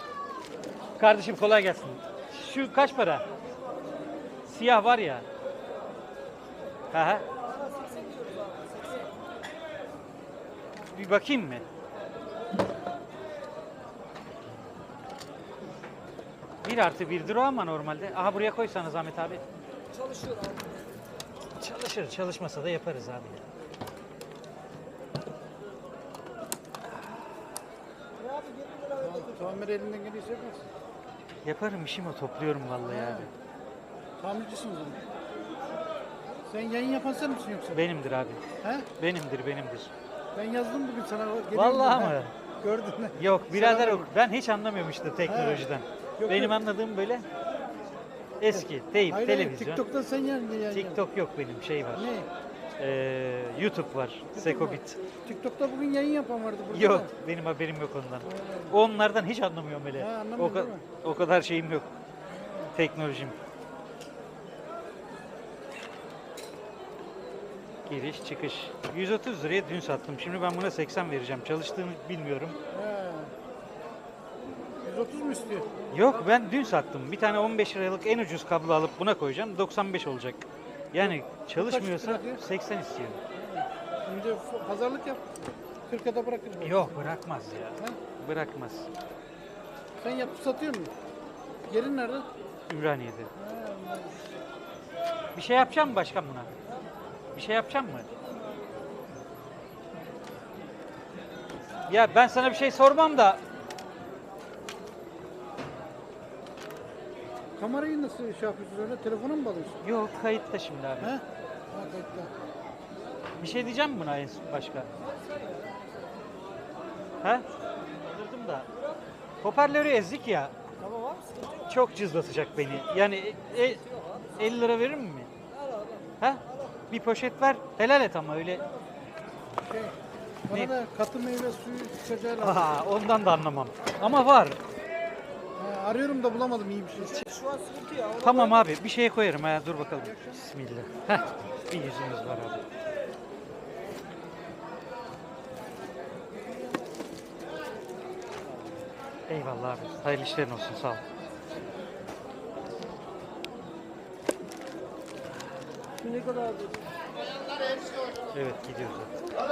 Kardeşim kolay gelsin. Şu kaç para? Siyah var ya. Hı hı. Bir bakayım mı? Bir artı birdir o ama normalde. Aha buraya koysana Zahmet abi. Çalışıyor abi. Çalışır, çalışmasa da yaparız abi. ya. Tamir elinden gelirse yaparsın. Yaparım işim o, topluyorum vallahi abi. Tamircisin o zaman. Sen yayın yapan sen misin yoksa? Benimdir abi. He? Benimdir, benimdir. Ben yazdım bugün sana. Vallahi mı? Gördün mü? Yok birader o- ben hiç anlamıyorum işte teknolojiden. Yok, Benim yok. anladığım böyle eski, teyp, Hayır, hayır, televizyon. TikTok'tan sen yayın yayın. TikTok yok benim, şey var. Ne? Ee, YouTube var, Sekobit. TikTok'ta bugün yayın yapan vardı burada. Yok, da. benim haberim yok ondan. Onlardan hiç anlamıyorum öyle. Ha, o, ka- değil mi? o kadar şeyim yok. Teknolojim. Giriş çıkış. 130 liraya dün sattım. Şimdi ben buna 80 vereceğim. Çalıştığını bilmiyorum. He. 130 mu istiyor? Yok ben dün sattım. Bir tane 15 liralık en ucuz kablo alıp buna koyacağım. 95 olacak. Yani çalışmıyorsa bırakıyor? 80 istiyor. Şimdi f- pazarlık yap. 40'a da bırakır. Yok bırakmaz ya. Ha? Bırakmaz. Sen yapıp satıyor musun? Yerin nerede? Ümraniye'de. Ha, anladım. Bir şey yapacağım mı başkan buna? Bir şey yapacağım mı? Ya ben sana bir şey sormam da Kamerayı nasıl şey yapıyorsun öyle? Telefona mı bağlıyorsun? yok kayıtta şimdi abi. He? Ha kayıtta. Bir şey diyeceğim mi buna en son başka? He? Kaldırdım da. Hoparlörü ezdik ya. Tamam abi sıkıntı yok. Çok cızlatacak beni. Yani e, e, 50 lira verir mi? He? Bir poşet ver. Helal et ama öyle. Şey, bana Ne? da katı meyve suyu içeceği lazım. Aha, ondan da anlamam. Ama var. Arıyorum da bulamadım iyi bir şey. Şu an sıkıntı ya. Tamam abi bir şeye koyarım ha dur bakalım. Bismillah. Heh, bir yüzümüz var abi. Eyvallah abi. Hayırlı işlerin olsun sağ ol. Şu ne kadar? Evet gidiyoruz.